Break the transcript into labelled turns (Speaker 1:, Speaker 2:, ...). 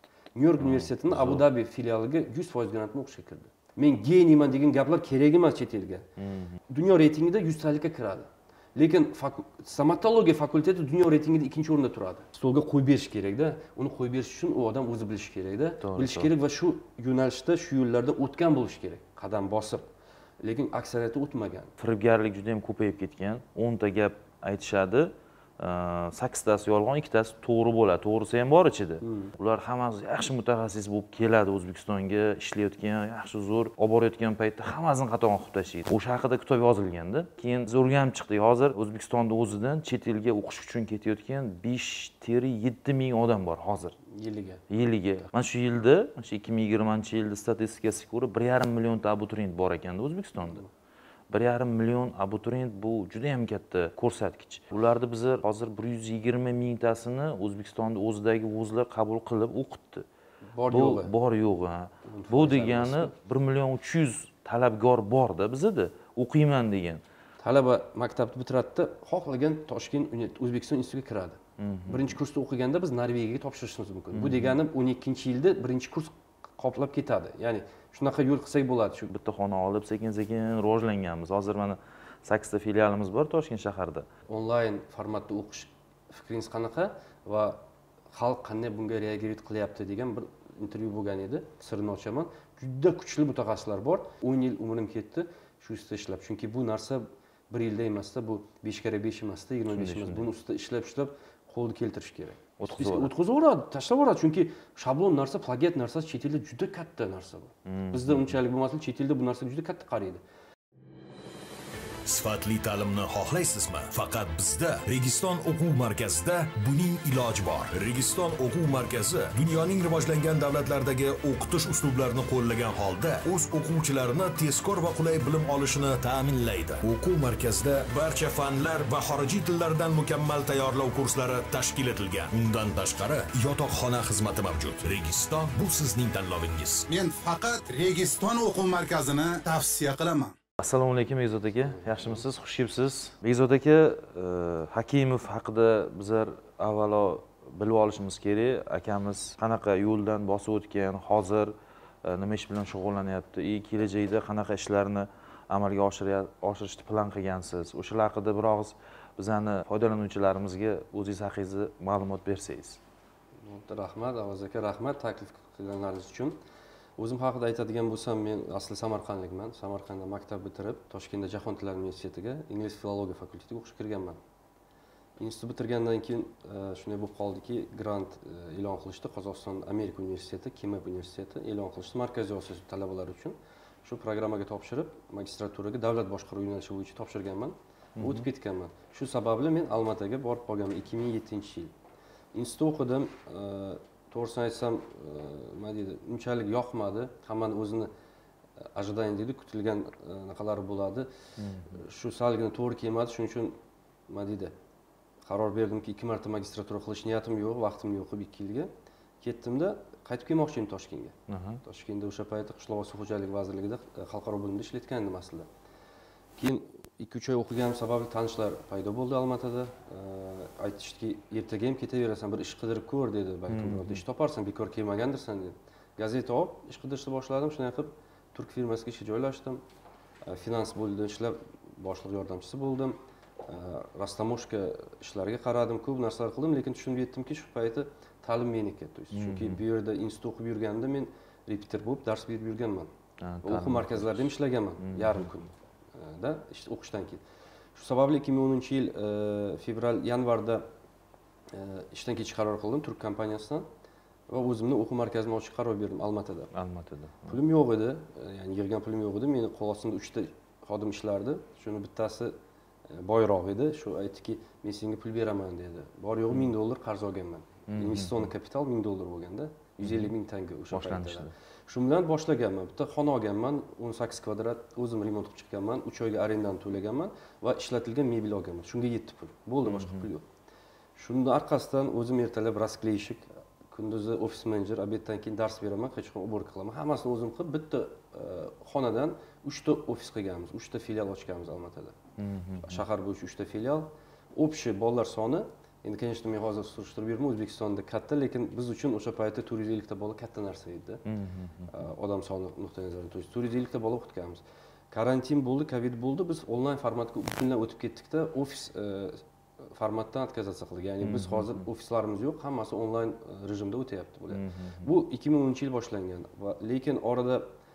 Speaker 1: Nyu york universitetini abu dabi filialiga yuz foiz grantni o'qishga kirdi. Men geniyman degan gaplar kerak emas chet elga. Dunyo reytingida yuztalikka kiradi lekin stomatologiya fakulteti dunyo reytingida ikkinchi o'rinda turadi. Stolga qo'yib berish kerakda uni qo'yib berish uchun u odam o'zi bilishi kerakda. Bilishi kerak va shu yo'nalishda shu yo'llarda o'tgan bo'lishi kerak qadam bosib. Lekin aksariyati o'tmagan.
Speaker 2: Firibgarlik juda yam ko'payib ketgan. O'nta gap aytishadi sakkiztasi yolg'on ikkitasi to'g'ri bo'ladi. To'g'risi ham bor ichida. Ular hammasi yaxshi mutaxassis bo'lib keladi o'zbekistonga ishlayotgan yaxshi zo'r olib borayotgan paytda hammasini qatorga qilib tashlaydi. O'sha haqida kitob yozilganda keyin biz o'rganib chiqdik hozir o'zbekistonni o'zidan chet elga o'qish uchun ketayotgan besh teri yetti ming odam bor hozir.
Speaker 1: Yiliga.
Speaker 2: Yiliga. Mana shu yilda mana shu ikki ming yigirmanchi yilda statistikasiga ko'ra bir yarim millionta abituriyent bor ekanda o'zbekistonda bir yarim million abituriyent bu juda yam katta ko'rsatkich. Ularni biz hozir bir yuz yigirma mingtasini o'zbekistonni o'zidagi vuzlar qabul qilib o'qitdi.
Speaker 1: Bor yo'g'i.
Speaker 2: bor yo'g'i bu degani bir million uch yuz talabgor borda bizada. O'qiyman degan.
Speaker 1: Talaba maktabni bitiradida xohlagan toshkent o'zbekiston institutiga kiradi. Birinchi kursda o'qiganda biz norvegiyaga topshirishimiz mumkin. Bu degani o'n ikkinchi yilda birinchi kurs qoplab ketadi. Ya'ni shunaqa yo'l qilsak bo'ladi shu.
Speaker 2: Bitta xona olib sekin sekin rivojlanganmiz. Hozir mana sakkizta filialimiz bor toshkent shaharida.
Speaker 1: Onlayn formatda o'qish fikringiz qanaqa va xalq qanday bunga reagirovать qilyapti degan bir intervyu bo'lgan edi. Sirini ochaman. Juda kuchli mutaxassislar bor. O'n yil umrim ketdi shu ustida ishlab. Chunki bu narsa bir yilda emasda bu besh karra besh emasda yigirma besh emas. Buni ustida ishlab ishlab qo'lni keltirish kerak
Speaker 2: O'tkazib yuboradi.
Speaker 1: o'tkazib yuboradi tashlab yuboradi chunki shablon narsa plagiat narsasi chet elda juda katta narsa bu. Bizda unchalik bo'lmasin chet elda bu narsaga juda katta qaraydi
Speaker 3: Sifatli ta'limni xohlaysizmi? Faqat bizda Registon o'quv markazida buning iloji bor. Registon o'quv markazi dunyoning rivojlangan davlatlaridagi o'qitish uslublarini qo'llagan holda o'z o'quvchilarini tezkor va qulay bilim olishini ta'minlaydi. O'quv markazida barcha fanlar va xorijiy tillardan mukammal tayyorlov kurslari tashkil etilgan. Undan tashqari, yotoqxona xizmati mavjud. Registon bu sizning tanlovingiz.
Speaker 4: Men faqat Registon o'quv markazini tavsiya qilaman.
Speaker 2: Assalomu alaykum bekzod aka. Yaxshimisiz? Xush kelibsiz bekzod aka e, hakimov haqida bizlar avvalo bilib olishimiz kerak. Akamiz qanaqa yo'ldan bosib o'tgan hozir e, nima ish bilan shug'ullanyapti? И kelajakda qanaqa ishlarni amalga oshirishni plan qilgansiz? O'shalar haqida bir og'iz bizani foydalanuvchilarimizga o'zingiz haqingizda ma'lumot bersangiz.
Speaker 1: Rahmat avaz aka rahmat taklif qilganlaringiz uchun. O'zim haqida aytadigan bo'lsam men asli samarqandlikman. Samarqandda maktab bitirib toshkentda jahon tillari universitetiga ingliz filologiya fakultetiga o'qishga kirganman. Institut bitirgandan keyin e, shunday bo'lib qoldiki grant e, e'lon qilishdi qozog'iston amerika universiteti kemep universiteti. E'lon qilishdi markaziy osiyo talabalari uchun. Shu programmaga topshirib magistraturaga davlat boshqaruvi yo'nalishi bo'yicha topshirganman. O'tib ketganman. Shu sababli men almataga borib qolganman ikki ming yettinchi yil. Institutda o'qidim e, to'g'risini aytsam e, nima deydi unchalik yoqmadi. Hammani o'zini ожидание deydi kutilgan e, anaqalari bo'ladi. Shu salgina to'g'ri kelmadi. Shuning uchun nima deydi qaror berdimki ikki marta magistratura qilish niyatim yo'q vaqtim yo'q ikki yilga. Ketdimda qaytib kelmoqchi edim toshkentga toshkentda o'sha paytda qishloq va suv xo'jaligi vazirligida e, xalqaro bo'limda ishlayotgan edim aslida. Keyin ikki uch oy o'qiganim sababli tanishlar paydo bo'ldi olmaotada E, aytishdiki ertaga ham ketaverasan bir ish qidirib ko'r dedi balkim birorta ish toparsan bekor kelmagandirsan dedi. Gazeta olib ish qidirishni boshladim shunday qilib turk firmasiga ishga joylashdim. Finans bo'limida ishlab boshliq yordamchisi bo'ldim. Rastamoshka ishlariga qaradim ko'p narsalar qildim lekin tushunib yetdimki shu payti ta'lim meniki то есть chunki bu yerda institutda o'qib yurganimda men repetir bo'lib dars berib yurganman. O'quv markazlarida ham ishlaganman
Speaker 2: Mhm.
Speaker 1: yarim kun da ish- o'qishdan keyin shu sababli ikki ming o'ninchi yil fevral yanvarda ishdan ketish qaror qildim turk kompaniyasidan va o'zimni o'quv markazimni ochishga qaror berdim almatada
Speaker 2: almatada
Speaker 1: pulim yo'q edi ya'ni yig'gan pulim yo'q edi meni qo'l ostimda uchta xodim ishlardi shuni bittasi boyroq edi shu aytdiki men senga pul beraman dedi bor yo'g'i ming dollar qarz olganman investitsion kapital ming dollar bo'lganda yuz ellik ming tanga o'sha
Speaker 2: boshlanishda
Speaker 1: paytda shu bilan boshlaganman. Bitta xona olganman o'n sakkiz kvadrat o'zim remont qilib chiqqanman uch oyga arendani to'laganman va ishlatilgan mebel olganman. Shunga yetdi pul. Bo'ldi boshqa pul yo'q. Shuni orqasidan o'zim ertalab raskleyshik kunduzi ofis menejer obeddan keyin dars beraman qachon уборка qilaman. Hammasini o'zim qilib bitta e, xonadan uchta ofis qilganmiz uchta filial ochganmiz almatada. Shahar bo'yicha uchta filial. Общий bolalar soni endi конечно men hozir surishtirib yuribman o'zbekistonda katta lekin biz uchun o'sha paytda to'rt yuz ellikta bola katta narsa edi. E, odam soni nuqtai nazaridan то есть to'rt yuz ellikta bola o'qitganmiz. Karantin bo'ldi covid bo'ldi biz onlayn formatga butunlay o'tib ketdikda ofis e, formatdan отказаться qildik. Ya'ni biz hozir ofislarimiz yo'q hammasi onlayn e, rejimda o'tyapti bular bu ikki ming o'ninchi yil boshlangan va lekin orada